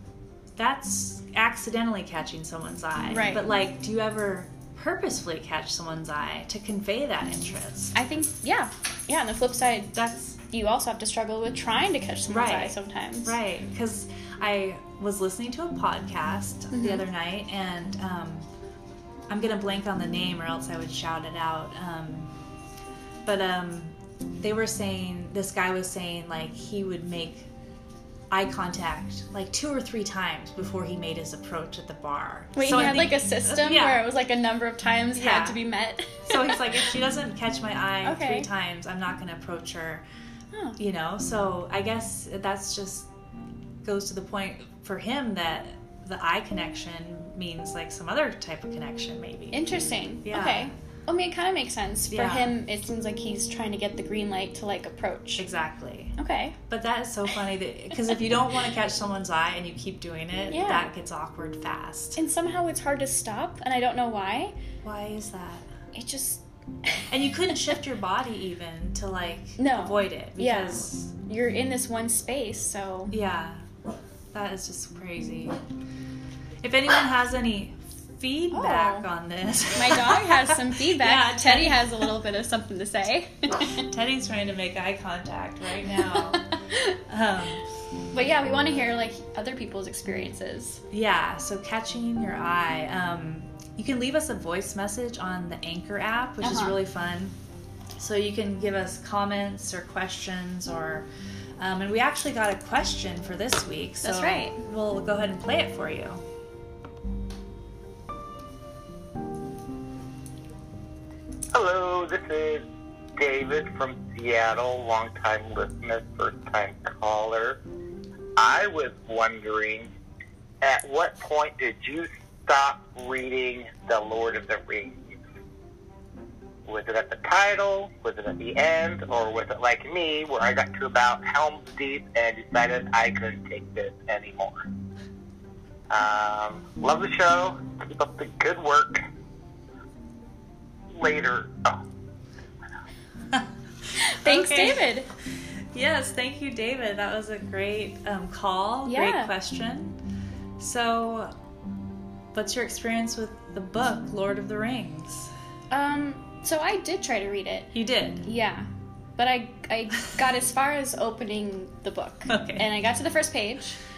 that's accidentally catching someone's eye. Right. But like, do you ever purposefully catch someone's eye to convey that interest? I think yeah, yeah. On the flip side, That's you also have to struggle with trying to catch someone's Right. eye sometimes. right. Because I was listening to a podcast Mm-hmm. the other night, and um, I'm gonna blank on the name, or else I would shout it out. Um, but um, they were saying this guy was saying like he would make eye contact like two or three times before he made his approach at the bar. Wait, So he I had think- uh, like a system Yeah. where it was like a number of times Yeah. had to be met. so he's like, if she doesn't catch my eye Okay. Oh. three times, I'm not gonna approach her. Huh. You know. So I guess that's just goes to the point for him that the eye connection means like some other type of connection, maybe. Interesting. Yeah. Okay. I mean, it kind of makes sense for Yeah. him. It seems like he's trying to get the green light to like approach. exactly. Okay. But that is so funny that because if you don't want to catch someone's eye and you keep doing it, Yeah. that gets awkward fast. And somehow it's hard to stop, and I don't know why. Why is that? It just And you couldn't shift your body even to like No. avoid it Yeah. because you're in this one space, so yeah. that is just crazy. If anyone has any feedback Oh. on this, my dog has some feedback. Yeah, Teddy has a little bit of something to say. Teddy's trying to make eye contact right now. um, but yeah, we want to hear like other people's experiences. Yeah, so catching your eye. Um, you can leave us a voice message on the Anchor app, which is Uh-huh. really fun. So you can give us comments or questions, or um, and we actually got a question for this week. So That's right. We'll go ahead and play it for you. Hello, this is David from Seattle, longtime listener, first time caller. I was wondering, at what point did you stop reading The Lord of the Rings? Was it at the title? Was it at the end? Or was it like me, where I got to about Helm's Deep and decided I couldn't take this anymore? Um, love the show. Keep up the good work. Later. Oh. Thanks, Okay. David. Yes, thank you, David. That was a great um, call. Great Yeah. question. So, what's your experience with the book Lord of the Rings? Um, so I did try to read it. You did. Yeah. But I, I got as far as opening the book. Okay. And I got to the first page,